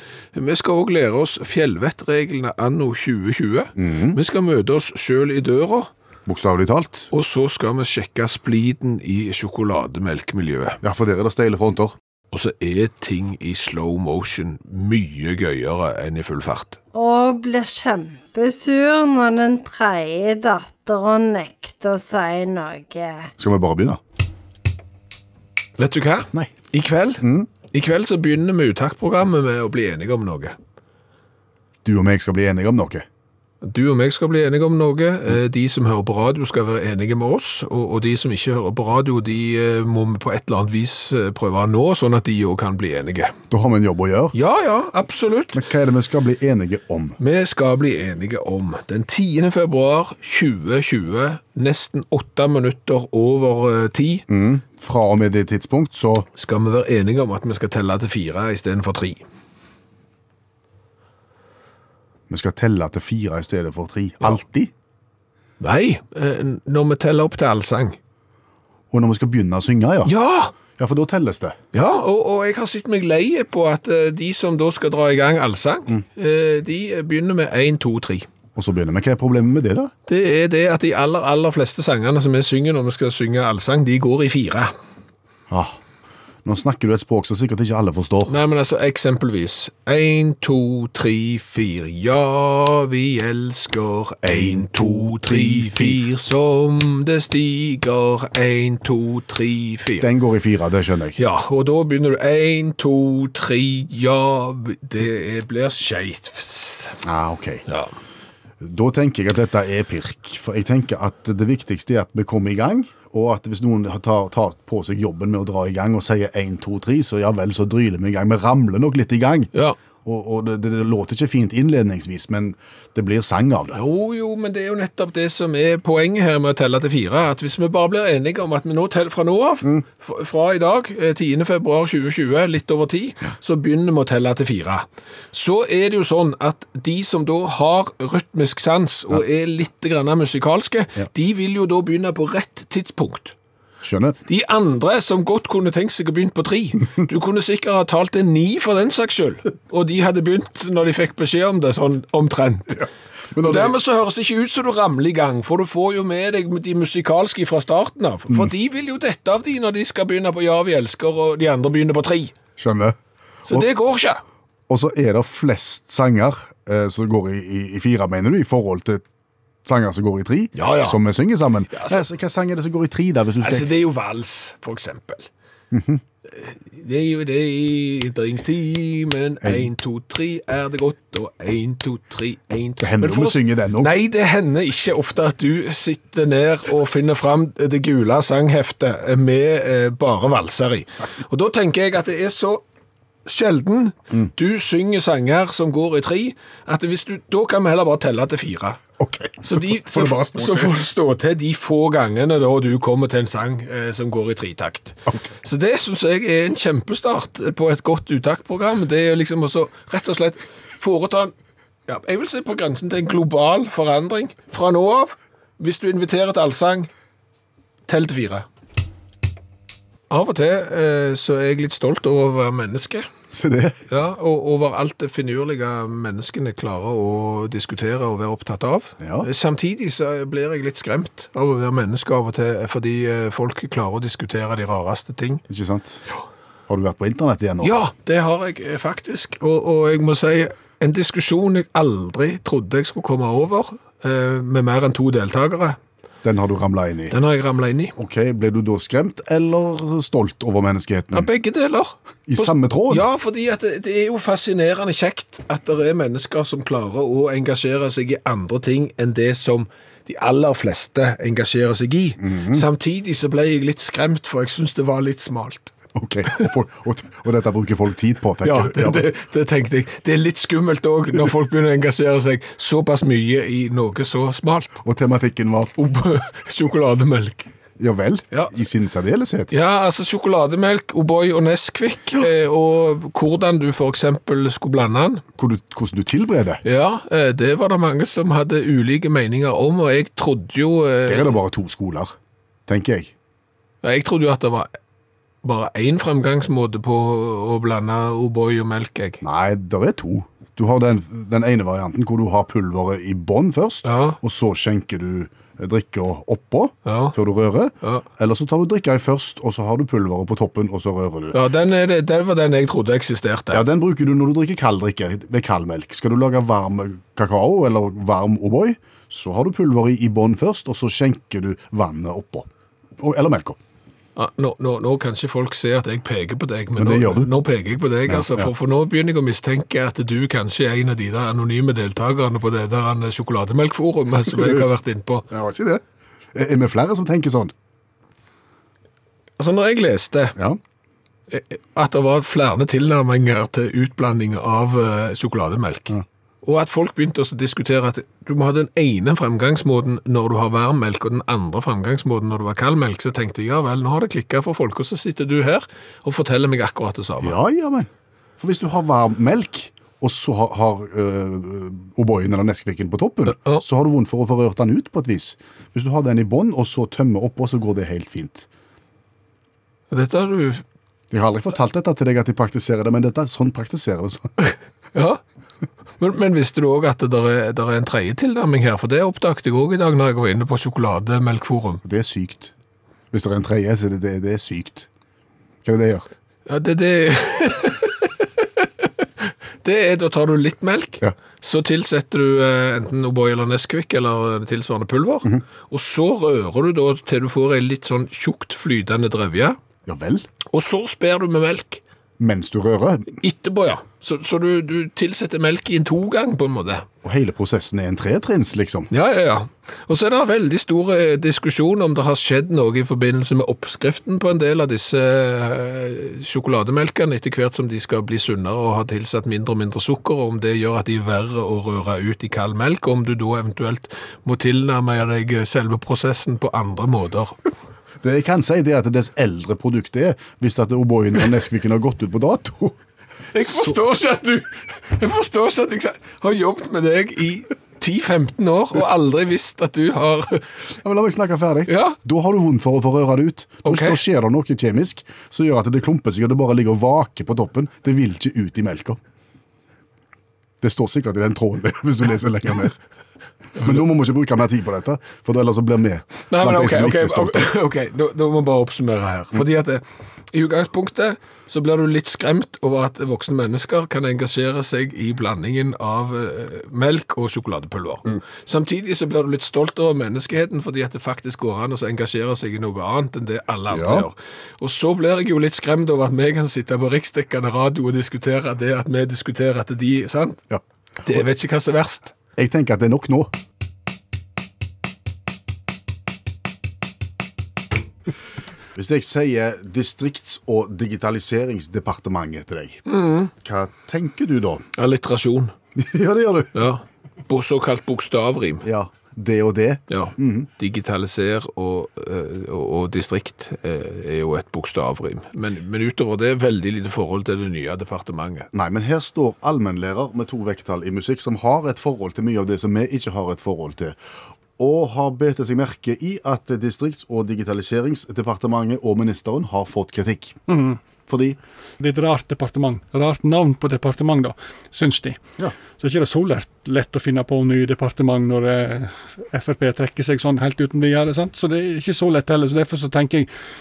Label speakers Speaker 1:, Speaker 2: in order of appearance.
Speaker 1: Vi skal òg lære oss fjellvettreglene anno 2020. Vi skal møte oss sjøl i døra,
Speaker 2: Bokstavelig talt.
Speaker 1: og så skal vi sjekke spliden i sjokolademelkmiljøet.
Speaker 2: Ja, for der er det steile fronter.
Speaker 1: Og så er ting i slow motion mye gøyere enn i full fart.
Speaker 3: og blir kjempesur når den tredje datteren nekter å si noe.
Speaker 2: Skal vi bare begynne?
Speaker 1: Vet du hva?
Speaker 2: Nei.
Speaker 1: I kveld, I kveld så begynner vi uttaktprogrammet med å bli enige om noe.
Speaker 2: Du og meg skal bli enige om noe.
Speaker 1: Du og meg skal bli enige om noe. Eh, De som hører på radio skal være enige med oss, og, og de som ikke hører på radio, de eh, må vi på et eller annet vis eh, prøve å nå, sånn at de òg kan bli enige.
Speaker 2: Da har vi en jobb å gjøre.
Speaker 1: Ja, ja, absolutt.
Speaker 2: Men hva er det vi skal bli enige om?
Speaker 1: Vi skal bli enige om den 10. februar 2020, nesten åtte minutter over eh, ti,
Speaker 2: Mm. Fra og med det tidspunkt, så
Speaker 1: skal vi være enige om at vi skal telle til fire istedenfor tre.
Speaker 2: vi skal telle til fire i stedet for tre. Alltid.
Speaker 1: Nei, eh, når vi teller opp til allsang.
Speaker 2: Og når vi skal begynne å synge, ja.
Speaker 1: Ja!
Speaker 2: Ja, for da telles det.
Speaker 1: Ja, og, og jeg har sett meg lei på at eh, de som da skal dra i gang allsang, eh, de begynner med 1, 2, 3.
Speaker 2: Og så begynner vi. Hva er problemet med det, da?
Speaker 1: Det er det at de aller, aller fleste sangene som vi synger når vi skal synge allsang, de går i fire.
Speaker 2: Ah. Nå snakker du et språk som sikkert ikke alle forstår.
Speaker 1: Nei, men altså, eksempelvis 1, 2, 3, 4 Ja, vi elsker 1, 2, 3, 4 Som det stiger 1, 2, 3, 4
Speaker 2: Den går i fire, det skjønner jeg.
Speaker 1: Ja, og da begynner du 1, 2, 3, ja, det blir skjevt.
Speaker 2: Ah, ok.
Speaker 1: Ja.
Speaker 2: Da tenker jeg at dette er pirk. For jeg tenker at det viktigste er at vi kommer i gang. Og at hvis noen tar, tar på seg jobben med å dra i gang og sier 1, 2, 3, så ja vel, så dryler vi i gang. Vi ramler nok litt i gang.
Speaker 1: ja.
Speaker 2: Og, og det, det, det låter ikke fint innledningsvis, men det blir sang av det.
Speaker 1: Jo, jo, men det er jo nettopp det som er poenget her med å telle til fire. At hvis vi bare blir enige om at vi nå teller fra nå av, f- fra i dag, eh, 10. februar 2020, litt over ti, så begynner vi å telle til fire. Så er det jo sånn at de som da har rytmisk sans og er litt grann musikalske, de vil jo da begynne på rett tidspunkt.
Speaker 2: Skjønner?
Speaker 1: De andre som godt kunne tenkt seg å begynne på tre. Du kunne sikkert ha talt til ni for den saks skyld. Og de hadde begynt når de fikk beskjed om det, sånn omtrent.
Speaker 2: Men
Speaker 1: Og
Speaker 2: når det,
Speaker 1: dermed så høres det ikke ut som du ramler i gang, for du får jo med deg de musikalske fra starten av. For de vil jo dette av de når de skal begynne på Ja, vi elsker, og de andre begynner på tre.
Speaker 2: skjønner.
Speaker 1: Så det går ikke.
Speaker 2: Og så er det flest sanger eh, som går i, i, i fire, mener du, i forhold til sanger som går i tre,
Speaker 1: Ja, ja.
Speaker 2: som vi synger sammen. Nei, så Hva sang er det som går i tre, da? Hvis du skal...
Speaker 1: Altså, det er jo vals, for eksempel. Det er jo det i drinkstimen. Én, to, tre er det godt, og én, to, tre, én
Speaker 2: Det hender jo vi synger den òg.
Speaker 1: Nei, det hender ikke ofte at du sitter ned og finner fram det gule sangheftet med eh, bare valser i. Og da tenker jeg at det er så sjelden
Speaker 2: Mm.
Speaker 1: du synger sanger som går i tre, at hvis du, da kan vi heller bare telle til fire.
Speaker 2: Ok,
Speaker 1: Så, de,
Speaker 2: får
Speaker 1: så,
Speaker 2: det bare
Speaker 1: så,
Speaker 2: stå
Speaker 1: får det stå til de få gangene da du kommer til en sang eh, som går i tritakt. Så det syns jeg er en kjempestart på et godt uttaktprogram. Det er liksom også rett og slett foreta en ja, Jeg vil si på grensen til en global forandring. Fra nå av, hvis du inviterer til allsang, tell til fire. Av og til eh, så er jeg litt stolt over å være menneske.
Speaker 2: Se det.
Speaker 1: Ja, og over alt det finurlige menneskene klarer å diskutere og være opptatt av.
Speaker 2: Ja.
Speaker 1: Samtidig så blir jeg litt skremt av å være menneske av og til, fordi eh, folk klarer å diskutere de rareste ting.
Speaker 2: Ikke sant? Har du vært på internett igjen nå?
Speaker 1: Ja, det har jeg eh, faktisk, og, og jeg må si en diskusjon jeg aldri trodde jeg skulle komme over, eh, med mer enn to deltakere,
Speaker 2: Den har du ramla inn i.
Speaker 1: den har jeg ramlet inn i.
Speaker 2: Ok, Ble du da skremt eller stolt over
Speaker 1: Ja,
Speaker 2: menneskeheten?
Speaker 1: begge deler.
Speaker 2: I samme tråd?
Speaker 1: Ja, fordi at det, det er jo fascinerende kjekt at det er mennesker som klarer å engasjere seg i andre ting enn det som de aller fleste engasjerer seg i. Samtidig så ble jeg litt skremt, for jeg syns det var litt smalt.
Speaker 2: Ok, og, folk, og, og dette bruker folk tid på, tenker
Speaker 1: Ja,
Speaker 2: du? Ja,
Speaker 1: det, det, det tenkte jeg. Det er litt skummelt òg, når folk begynner å engasjere seg såpass mye i noe så smalt.
Speaker 2: Og tematikken var
Speaker 1: Om sjokolademelk.
Speaker 2: Ja vel?
Speaker 1: Ja.
Speaker 2: I sin særdeleshet?
Speaker 1: Ja, altså sjokolademelk, O'boy og Nesquik, eh, og hvordan du for eksempel skulle blande den.
Speaker 2: Hvor du- Hvordan du tilbereder?
Speaker 1: Ja, eh, det var det mange som hadde ulike meninger om, og jeg trodde jo eh,
Speaker 2: Der er det bare to skoler, tenker jeg.
Speaker 1: Ja, Jeg trodde jo at det var bare én fremgangsmåte på å blande O'boy og melk, jeg.
Speaker 2: Nei, det er to. Du har den, den ene varianten hvor du har pulveret i bånn først,
Speaker 1: Ja.
Speaker 2: og så skjenker du drikka oppå
Speaker 1: Ja.
Speaker 2: før du rører.
Speaker 1: Ja.
Speaker 2: Eller så tar du drikka i først, og så har du pulveret på toppen, og så rører du. Ja.
Speaker 1: Ja, den, er det, den var den jeg trodde eksisterte.
Speaker 2: Den bruker du når du drikker kald drikke ved kald melk. Skal du lage varm kakao eller varm O'boy, så har du pulveret i bånn først, og så skjenker du vannet oppå. Og- Eller melka.
Speaker 1: Ja, nå, nå, nå kan ikke folk se at jeg peker på deg, men,
Speaker 2: Men det
Speaker 1: nå,
Speaker 2: gjør du.
Speaker 1: nå peker jeg på deg. altså,
Speaker 2: ja.
Speaker 1: for, for nå begynner jeg å mistenke at du kanskje er en av de der anonyme deltakerne på det der eh, sjokolademelkforumet som jeg har vært innpå.
Speaker 2: Det var ikke det. Er er vi flere som tenker sånn?
Speaker 1: Altså, når jeg leste
Speaker 2: Ja.
Speaker 1: at det var flere tilnærminger til utblanding av eh, sjokolademelk, og at folk begynte å diskutere at du må ha den ene fremgangsmåten når du har varm melk, og den andre fremgangsmåten når du har kald melk, så tenkte jeg ja vel, nå har det klikka for folk, og så sitter du her og forteller meg akkurat det samme.
Speaker 2: Ja, ja, men. For hvis du har varm melk, og så har, har øh, O'boyen eller Nesquiken på toppen,
Speaker 1: Ja.
Speaker 2: så har du vondt for å få rørt den ut på et vis. Hvis du har den i bånn, og så tømmer oppå, så går det helt fint.
Speaker 1: Dette har du
Speaker 2: Jeg har aldri fortalt dette til deg at de praktiserer det, men dette, sånn praktiserer vi sånn.
Speaker 1: Ja. Men, men visste du òg at det der er, der er en tredje tilnærming her? For det oppdaget jeg òg i dag når jeg var inne på sjokolademelkforum.
Speaker 2: Det er sykt. Hvis det er en tredje, så er det, det, det er sykt. Hva er det det gjør?
Speaker 1: Ja, det, det Det er da tar du litt melk,
Speaker 2: Ja.
Speaker 1: så tilsetter du eh, enten O'boy eller Nesquik eller eh, tilsvarende pulver. Og så rører du da til du får ei litt sånn tjukt flytende drevje.
Speaker 2: Ja vel,
Speaker 1: Og så sper du med melk
Speaker 2: mens du rører,
Speaker 1: etterpå, ja. Så, så du, du tilsetter melk i en togang, på en måte.
Speaker 2: og hele prosessen er en tretrinns, liksom.
Speaker 1: Ja, ja, ja. Og så er det en veldig stor eh, diskusjon om det har skjedd noe i forbindelse med oppskriften på en del av disse eh, sjokolademelkene, etter hvert som de skal bli sunnere og ha tilsatt mindre og mindre sukker, og om det gjør at de er verre å røre ut i kald melk, og om du da eventuelt må tilnærme deg eh, selve prosessen på andre måter.
Speaker 2: Det jeg kan si det er at dess eldre produktet er, hvis at O'boyen og Nesquiken har gått ut på dato.
Speaker 1: Jeg forstår ikke at du Jeg forstår ikke at jeg sa- har jobbet med deg i 10-15 år og aldri visst at du har
Speaker 2: Ja, men La meg snakke ferdig.
Speaker 1: Ja.
Speaker 2: Da har du vondt for å få røre det ut. Da,
Speaker 1: Ok.
Speaker 2: da skjer det noe kjemisk som gjør at det klumper seg, og det bare ligger og vaker på toppen. Det vil ikke ut i melka. Det står sikkert i den tråden der, hvis du leser lenger ned. Men nå må vi ikke bruke mer tid på dette, for ellers så blir vi
Speaker 1: Nei, men
Speaker 2: blant de
Speaker 1: ok,
Speaker 2: som
Speaker 1: ok,
Speaker 2: ikke er stolte.
Speaker 1: ok, ok, nå, nå må vi bare oppsummere her. Fordi at eh, I utgangspunktet så blir du litt skremt over at voksne mennesker kan engasjere seg i blandingen av eh, melk og sjokoladepulver. Samtidig så blir du litt stolt over menneskeheten fordi at det faktisk går an å så engasjere seg i noe annet enn det alle andre
Speaker 2: Ja.
Speaker 1: gjør. Og så blir jeg jo litt skremt over at vi kan sitte på riksdekkende radio og diskutere det at vi diskuterer at de sant?
Speaker 2: Ja.
Speaker 1: Det vet ikke hva som er verst.
Speaker 2: Jeg tenker at det er nok nå. Hvis jeg sier Distrikts- og digitaliseringsdepartementet til deg,
Speaker 1: Mm.
Speaker 2: hva tenker du da?
Speaker 1: Alliterasjon.
Speaker 2: ja, det gjør du.
Speaker 1: Ja. Bo- Såkalt bokstavrim.
Speaker 2: Ja, det og det.
Speaker 1: Ja. Digitaliser og, eh, og, og distrikt eh, er jo et bokstavrim. Men, men utover det er veldig lite forhold til det nye departementet.
Speaker 2: Nei, men her står allmennlærer med to vekttall i musikk, som har et forhold til mye av det som vi ikke har et forhold til. Og har bitt seg merke i at Distrikts- og digitaliseringsdepartementet og ministeren har fått kritikk. Fordi
Speaker 4: Det er et rart departement. Rart navn på departement, da, syns de.
Speaker 2: Ja.
Speaker 4: Så ikke det er så lett, lett å finne på nye departement når eh, Frp trekker seg sånn helt uten videre. sant? Så det er ikke så lett heller. så Derfor så tenker jeg,